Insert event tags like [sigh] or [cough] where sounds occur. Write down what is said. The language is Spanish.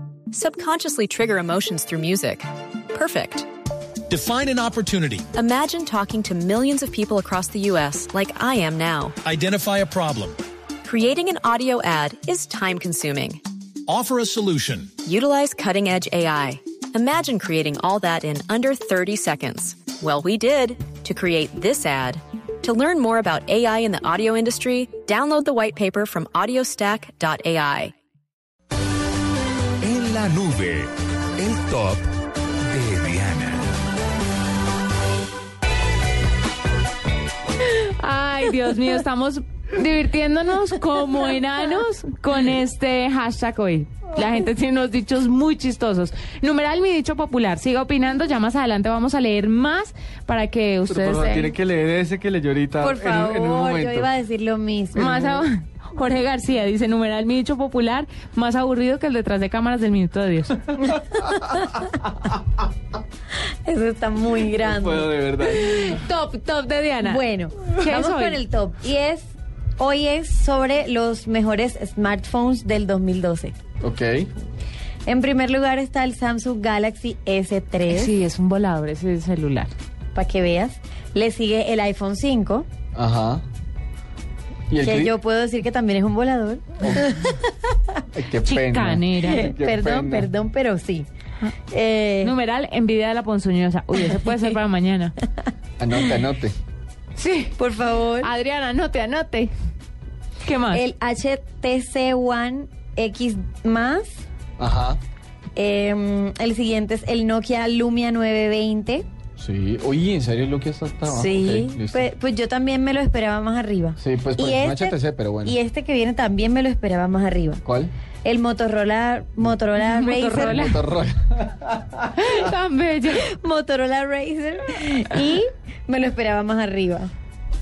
Subconsciously trigger emotions through music. Perfect. Define an opportunity. Imagine talking to millions of people across the U.S. like I am now. Identify a problem. Creating an audio ad is time consuming. Offer a solution. Utilize cutting edge AI. Imagine creating all that in under 30 seconds. Well, we did to create this ad. To learn more about AI in the audio industry, download the white paper from audiostack.ai. En la nube, el top de Diana. Ay, Dios mío, estamos divirtiéndonos como enanos con este hashtag hoy. La gente tiene unos dichos muy chistosos. Numeral mi dicho popular. Siga opinando, ya más adelante vamos a leer más para que Pero, ustedes por favor, se- tiene que leer ese que leyó ahorita eh, Por en un- favor, en, un momento. yo iba a decir lo mismo. más a- Jorge García dice, numeral mi dicho popular, más aburrido que el detrás de cámaras del Minuto de Dios. [laughs] Eso está muy No grande. puedo, de verdad. top, top de Diana. Bueno, ¿Qué Eh, vamos es hoy? con el top. Y es, hoy es sobre los mejores smartphones del 2012. Ok. En primer lugar está el Samsung Galaxy S3, Sí, es un volador ese celular. para que veas. Le sigue el iPhone 5, Ajá. ¿Y el que cri- yo puedo decir que también es un volador. Ay, qué pena. Chicanera. [laughs] Qué pena. perdón, perdón, pero sí. Ah. Eh, Numeral, envidia de la ponzoñosa. Uy, ese puede ser para mañana. Anote, anote. Sí. por favor. Adriana, anote, anote. ¿Qué más? El HTC One X más. Ajá. Eh, el siguiente es el Nokia Lumia 920. Sí. Oye, ¿en serio lo que está hasta abajo? Ah, sí, Ok, listo. pues, pues yo también me lo esperaba más arriba. Sí, pues por Y encima este- HTC, pero bueno. Y este que viene también me lo esperaba más arriba. ¿Cuál? El Motorola, Motorola Motorola. Razer. Motorola. Tan bella. Motorola Razer. Y me lo esperaba más arriba. [laughs]